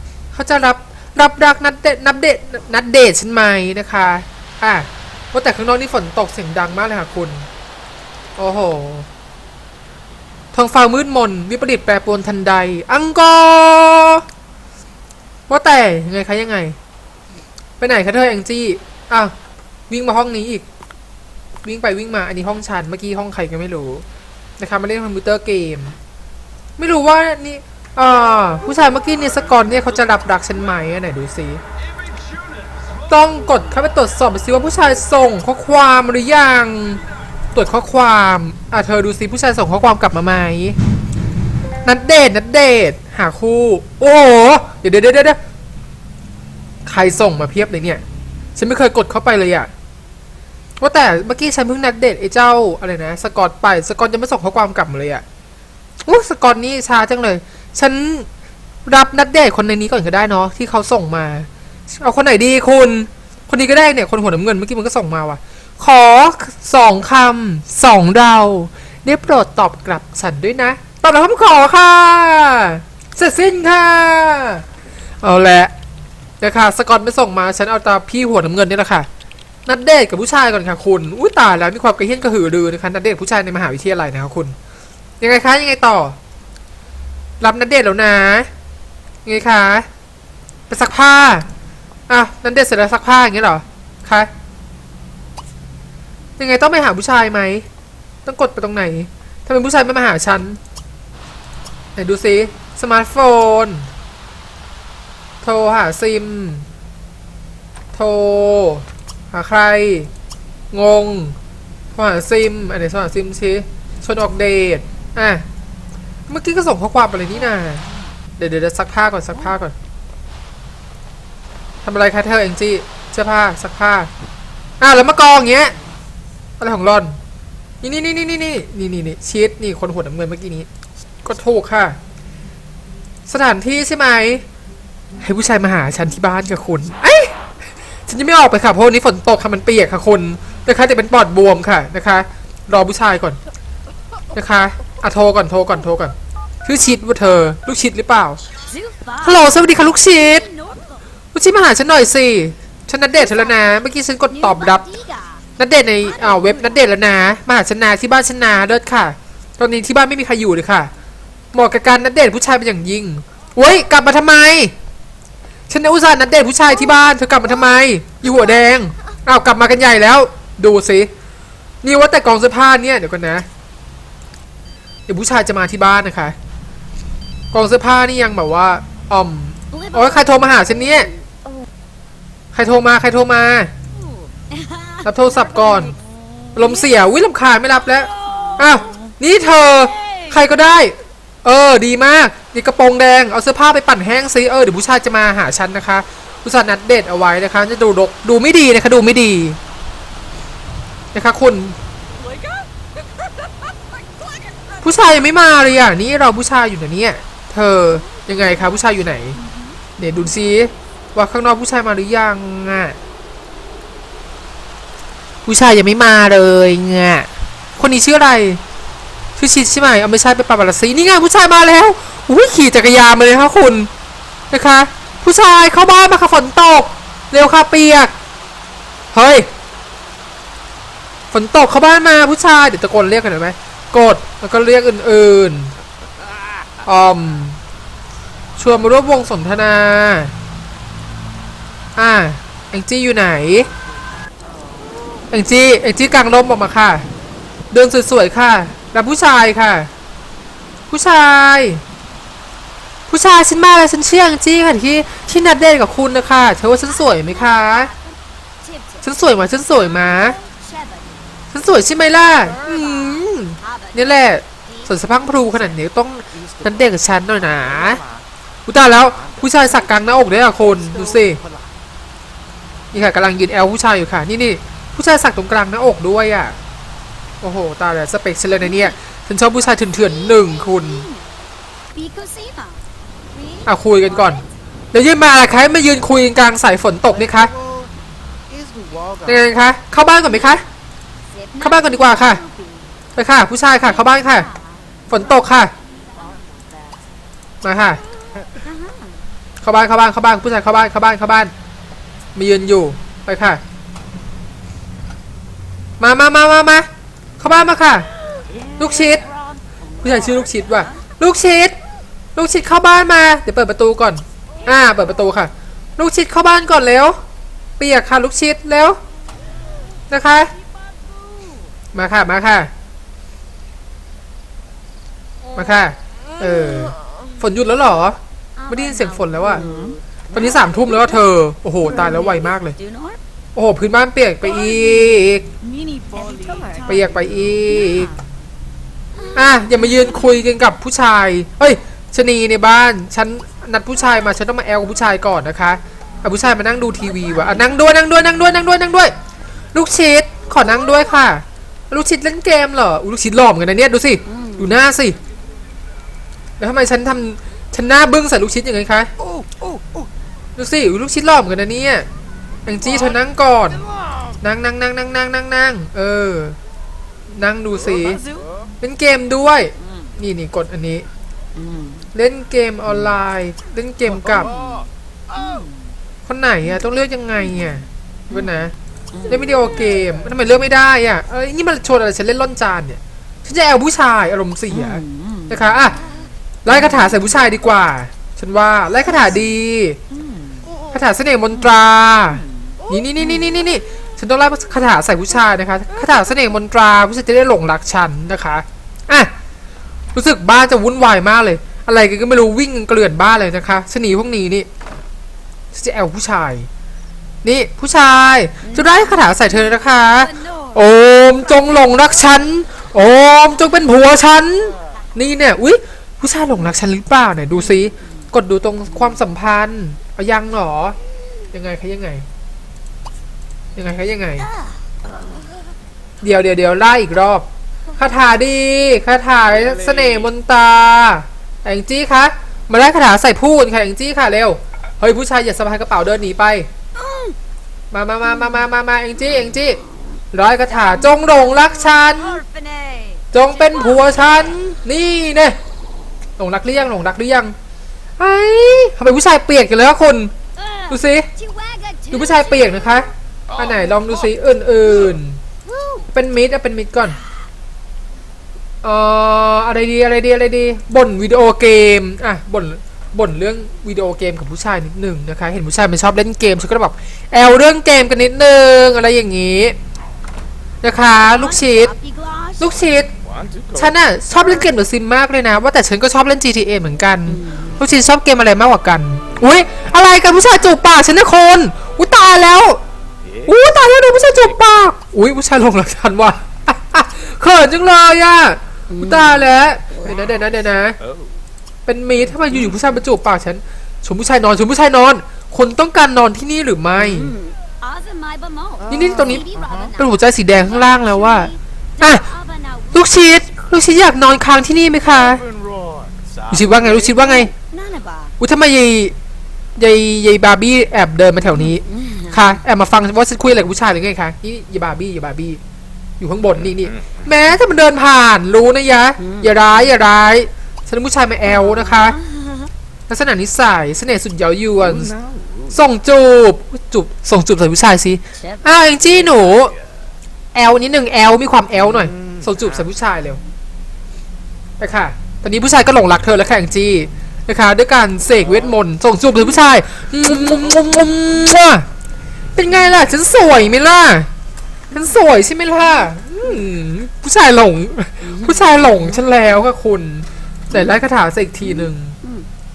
เขาจะรับรับรักนัดเดทนัดเดทนัดเดทฉันไหมนะคะอะว่าแต่ข้างนอกนี่ฝนตกเสียงดังมากเลยค่ะคุณ โอ้โห ท้องฟ้ามืดมน วิปริตแปรปรวนทันใด อังกอร์ว่าแต่ยังไงคะยังไง ไปไหนคะเธอแองจี้อ้าววิ่งมาห้องนี้อีก วิ่งไปวิ่งมาอันนี้ห้องฉันเมื่อกี้ห้องใครก็ไม่รู้นะคะมาเล่นคอมพิวเตอร์เกม ไม่รู้ว่านี่อ่าผู้ชายเมื่อกี้เนี่ยสกอร์เนี่ยเขาจะรับรักฉันไหมอันไหนดูสิต้องกดเข้าไปตรวจสอบสิว่าผู้ชายส่งข้อความหรือยัง ตรวจข้อความอะเธอดูสิผู้ชายส่งข้อความกลับมาไหมนัดเดทนัดเดทหาคู่ โอ้โหเดี๋ยวเดี๋ยวเดี๋ยวเดี๋ยวใครส่งมาเพียบเลยเนี่ย ฉันไม่เคยกดเข้าไปเลยอะว่าแต่เมื่อกี้ฉันเพิ่งนัดเดทไอ้เจ้าอะไรนะสกอตไปสกอตยังไม่ส่งข้อความกลับมาเลยอะอู้สกอตนี่ช้าจังเลย ฉันรับนัดเดทคนในนี้ก่อนก็ได้เนาะที่เขาส่งมา เอาคนไหนดีคุณ คนนี้ก็ได้เนี่ยคนหัวน้ำเงินเมื่อกี้มันก็ส่งมาว่ะ ขอสองคำสองเราได้โปรดตอบกลับฉันด้วยนะ ตอบรับคำขอค่ะเสร็จสิ้นค่ะ เอาละนะคะสกอตไม่ส่งมาฉันเอาตาพี่หัวน้ำเงินนี่แหละค่ะ นัดเดทกับผู้ชายก่อนค่ะคุณ อุ้ยตายแล้วมีความกระเฮี้ยนกระหือรือนะคะนัดเดทผู้ชายในมหาวิทยาลัยนะคะคุณ ยังไงคะยังไงต่อ รับนัดเดทแล้วนะ ยังไงคะ ไปซักผ้า อะนัดเดทเสร็จแล้วซักผ้าอย่างเงี้ยเหรอ คะ ยังไงต้องไปหาผู้ชายไหม ต้องกดไปตรงไหนทำไมผู้ชายไม่มาหาฉัน ไหนดูซิ สมาร์ทโฟน โทรหาซิม โทร หาใคร งง โทรหาซิม อันไหนโทรหาซิมชิชวนออกเดท อะ เมื่อกี้ก็ส่งข้อความไปเลยนี่นาเดี๋ยวเดี๋ยวซักผ้าก่อนซักผ้าก่อนทำอะไรคะเธอเองจี้เสื้อผ้าซักผ้าอะแล้วมากองอย่างเงี้ย อะไรของรอน นี่นี่นี่นี่นี่นี่นี่นี่นี่ชีตนี่คนหัวน้ำเงินเมื่อกี้นี้ ก็ถูกค่ะ สถานที่ใช่ไหม ให้ผู้ชายมาหาฉันที่บ้านกับคุณ เอ้ยฉันจะไม่ออกไปค่ะเพราะวันนี้ฝนตกค่ะมันเปียกค่ะคุณนะคะจะเป็นปอดบวมค่ะนะคะ รอผู้ชายก่อนนะคะอะโทรก่อนโทรก่อนโทรก่อนชื่อชิดว่าเธอ ลูกชิดหรือเปล่าฮัลโหลสวัสดีค่ะลูกชิดลูกชิดมาหาฉันหน่อยสิฉันนัดเดทเธอแล้วนะ เมื่อกี้ฉันกดตอบรับ นัดเดทในอ่าเว็บนัดเดทแล้วนะมาหาฉันนาที่บ้านฉันนาเลิศค่ะ ตอนนี้ที่บ้านไม่มีใครอยู่เลยค่ะเหมาะกับการนัดเดทผู้ชายเป็นอย่างยิ่งเว้ยกลับมาทำไม ฉันะอุตส่าห์นัดเดทผู้ชายที่บ้านเธอกลับมาทำไม อยู่หัวแดงอ้าวกลับมากันใหญ่แล้ว ดูสินี่ว่าแต่กองเสื้อผ้าเนี่ยเดี๋ยวก่อนนะ เดี๋ยวผู้ชายจะมาที่บ้านนะคะ กองเสื้อผ้านี่ยังแบบว่าอ่อมโอ้ยใครโทรมาหาฉันเนี่ยใครโทรมาใครโทรมา รับโทรศัพท์ก่อนลมเสียวิลำคาญไม่รับแล้วอ้าวนี่เธอ ใครก็ได้ เออ ดีมากนี่กระโปรงแดงเอาเสื้อผ้าไปปั่นแห้งซิเออเดี๋ยวผู้ชายจะมาหาฉันนะคะผู้ชายนัดเดทเอาไว้นะคะ จะดูดกดูไม่ดีนะคะดูไม่ดีนะคะคุณผู้ชายยังไม่มาเลยอะนี่เราผู้ชายอยู่นะเนี่ยเธอยังไงคะผู้ชายอยู่ไหนเดี๋ยวดูซิว่าข้างนอกผู้ชายมาหรือยังอะ ผู้ชายยังไม่มาเลยเงี้ยคนนี้ชื่ออะไรชื่อชิดใช่ไหมเอาไม่ใช่ไปปาปารัสซีนี่ไงผู้ชายมาแล้วอุ้ยขี่จักรยานมาเลยค่ะคุณนะคะ ผู้ชายเข้าบ้านมาค่ะฝนตก เร็วค่ะเปียกเฮ้ยฝนตกเข้าบ้านมาผู้ชายเดี๋ยวตะโกนเรียกกันหน่อยไหมกดแล้วก็เรียกอื่นๆออมชวนมาร่วมวงสนทนา อ่าแองจี้อยู่ไหน แองจี้แองจี้กลางร่มออกมาค่ะ เดินสวยๆค่ะรับผู้ชายค่ะ ผู้ชาย ผู้ชายฉันมาแล้วฉันเชื่อแองจี้ค่ะที่ที่นัดเดทกับคุณนะคะเธอว่าฉันสวยไหมคะฉันสวยไหมฉันสวยไหม Chevy. ฉันสวยใช่ไหมล่ะอืมนี่แหละส่วนสะพังพลูขนาดนี้ต้องนัดเดทกับฉันหน่อยนะอุตาแล้วผู้ชายสักกลางหน้าอกได้อะคนดูสินี่ค่ะกำลังยืนแอลผู้ชายอยู่ค่ะ นี่นี่ ผู้ชายสักตรงกลางหน้าอกด้วยอะโอ้โห ตายแล้วสเปคฉันเลยนะเนี่ย ฉันชอบผู้ชายเถื่อนๆหนึ่งคุณ Bicosima. We อะคุยกันก่อนเดี๋ยวยืนมาอะไรคะมายืนคุยกันกลางสายฝนตกนี่คะยังไงคะ เข้าบ้านก่อนไหมคะ zip เข้าบ้านก่อนดีกว่าค่ะ ไปค่ะ ผู้ชายค่ะ เข้าบ้านค่ะ ฝนตกค่ะ มาค่ะ เข้าบ้านเข้าบ้านเข้าบ้านผู้ชายเข้าบ้านเข้าบ้านเข้าบ้านมายืนอยู่ ไปค่ะ มามามามามาเข้าบ้านมาค่ะ ลูกชิดผู้ชายชื่อลูกชิดว่ะ ลูกชิด ลูกชิดเข้าบ้านมา เดี๋ยวเปิดประตูก่อน อ่า เปิดประตูค่ะ ลูกชิดเข้าบ้านก่อนเร็วเปียกค่ะ ลูกชิดเร็วนะคะ มาค่ะ มาค่ะ มาค่ะ เออ ฝนหยุดแล้วเหรอ ไม่ได้ยินเสียงฝนแล้วอะตอนนี้สามทุ่มแล้วอะเธอ โอ้โห ตายแล้วไวมากเลย Do north. โอ้โหพื้นบ้านเปียกไปอีก Mini volley. เปียกไปอีก อะอย่ามายืนคุยกันกับผู้ชายเฮ้ยชะนีในบ้านฉันนัดผู้ชายมาฉันต้องมาแอลกับผู้ชายก่อนนะคะเอาผู้ชายมานั่งดูทีวีวะอะนั่งด้วยนั่งด้วยนั่งด้วยนั่งด้วยนั่งด้วย ลูกชิดขอนั่งด้วยค่ะ ลูกชิดเล่นเกมเหรออุ๊ยลูกชิดหล่อเหมือนกันนะเนี่ยดูสิดูหน้าสิแล้วทำไมฉันทำฉันหน้าบึ้งใส่ลูกชิดอย่างไงคะ Oh, oh, oh. ดูสิอุ๊ยลูกชิดหล่อเหมือนกันนะเนี่ย แองจี้เธอนั่งก่อน นั่งนั่งนั่งนั่งนั่งนั่งนั่งเออ นั่งดูสิ Bazoo. เล่นเกมด้วย นี่นี่กดอันนี้ เล่นเกมออนไลน์ เล่นเกมกับ คนไหนอะ ต้องเลือกยังไงอะเว้ยนะเล่นวิดีโอเกมทำไมเลือกไม่ได้อะเอ้ยนี่มันชวนอะไรฉันเล่นล่อนจานเนี่ยฉันจะแอลผู้ชายอารมณ์เสียนะคะอะไล่คาถาใส่ผู้ชายดีกว่า ฉันว่าไล่คาถาดีคาถาเสน่ห์มนตรานี่ นี่นี่นี่นี่นี่นี่ฉันต้องไล่คาถาใส่ผู้ชายนะคะคาถาเสน่ห์มนตราผู้ชายจะได้หลงรักฉันนะคะอะรู้สึกบ้านจะวุ่นวายมากเลย อะไรกันก็ไม่รู้วิ่งกันเกลื่อนบ้านเลยนะคะชนีพวกนี้นี่จะแอลผู้ชาย นี่ผู้ชายจะได้คาถาใส่เธอนะคะ โอมจงหลงรักฉัน โอมจงเป็นผัวฉัน นี่เนี่ยอุ๊ยผู้ชายหลงรักฉันหรือเปล่าเนี่ยดูซิกดดูตรงความสัมพันธ์เอายังเหรอยังไงคะยังไง ยังไงคะยังไง เดี๋ยวเดี๋ยวเดี๋ยวไล่อีกรอบคาถาดีคาถาเสน่ห์มนตราแองจี้คะมาได้คาถาใส่พูดค่ะแองจี้ค่ะเร็วเฮ้ยผู้ชายอย่าสะพายกระเป๋าเดินหนีไปมามามามามามามาแองจี้แองจี้ร้อยคาถาจงหลงรักฉัน Orphanage. จงเป็นผัวฉัน นี่เนี่ยหลงรักหรือยังหลงรักหรือยังไอ้ทำไมผู้ชายเปียกกันเลยวะคุณดูสิ Chihuahua ดูผู้ชายเปียกนะคะ อันไหนลองดูสิอื่นๆ เป็นมิดอะเป็นมิดก่อน เอ่ออะไรดีอะไรดีอะไรดีบ่นวิดีโอเกมอะบ่นบ่นเรื่องวิดีโอเกมกับผู้ชายนิดหนึ่งนะคะ เห็นผู้ชายมันชอบเล่นเกมฉันก็เลยแบบแอลเรื่องเกมกันนิดนึงอะไรอย่างนี้นะคะ ลูกชิดลูกชิดฉันอะชอบเล่นเกมเดอะซิมมากเลยนะ ว่าแต่ฉันก็ชอบเล่น GTA เหมือนกัน ลูกชิดชอบเกมอะไรมากกว่ากัน อุ้ยอะไรกันผู้ชายจูบปากฉันนะคนอุ้ยตายแล้ว อุ้ยตายแล้วดูผู้ชายจูบปากอุ้ยผู้ชายลงหลักฉันว่ะเขินจังเลยอะอุ๊ยตายแล้วเดี๋ยวนะเดี๋ยวนะเดี๋ยวนะ Oh. เป็นมีทำไมอยู่ๆผู้ชายมาจูบปากฉันชมผู้ชายนอนชมผู้ชายนอน คนต้องการนอนที่นี่หรือไม่ Awesome, my bamo. นี่นี่ตรงนี้ Baby Robin เป็นหัวใจสีแดงข้างล่างแล้วว่า now. อะ Ava now. ลูกชิดลูกชิดอยากนอนค้างที่นี่ไหมคะ And roar. ลูกชิดว่าไงลูกชิดว่าไง Nanaba. อุ้ยทำไมยายยายยายบาร์บี้แอบเดินมาแถวนี้ ค่ะแอบมาฟังว่าฉันคุยอะไรกับผู้ชายหรือไงคะนี่ยายบาร์บี้ยายบาร์บี้อยู่ข้างบนนี่นี่แม้ถ้ามันเดินผ่านรู้นะยะ อย่าร้ายอย่าร้ายฉันเป็นผู้ชายมาแอลนะคะลักษณะนิสัยเสน่ห์สุดเย้ายวน Now. ส่งจูบจูบส่งจูบใส่ผู้ชายสิอ้าวแองจี้หนูแอลนิดหนึ่งแอลมีความแอลหน่อยส่งจูบใส่ผู้ชายเร็วไปค่ะ ตอนนี้ผู้ชายก็หลงรักเธอแล้วค่ะแองจี้นะคะ ด้วยการเสกเวทมนต์ส่งจูบใส่ผู้ชายงุมงุมงุมงุมงุม เป็นไงล่ะ ฉันสวยไหมล่ะ ฉันสวยใช่ไหมล่ะอืมผู้ชายหลง ผู้ชายหลงฉันแล้วค่ะคุณไหนไล่คาถาใส่อีกทีหนึ่ง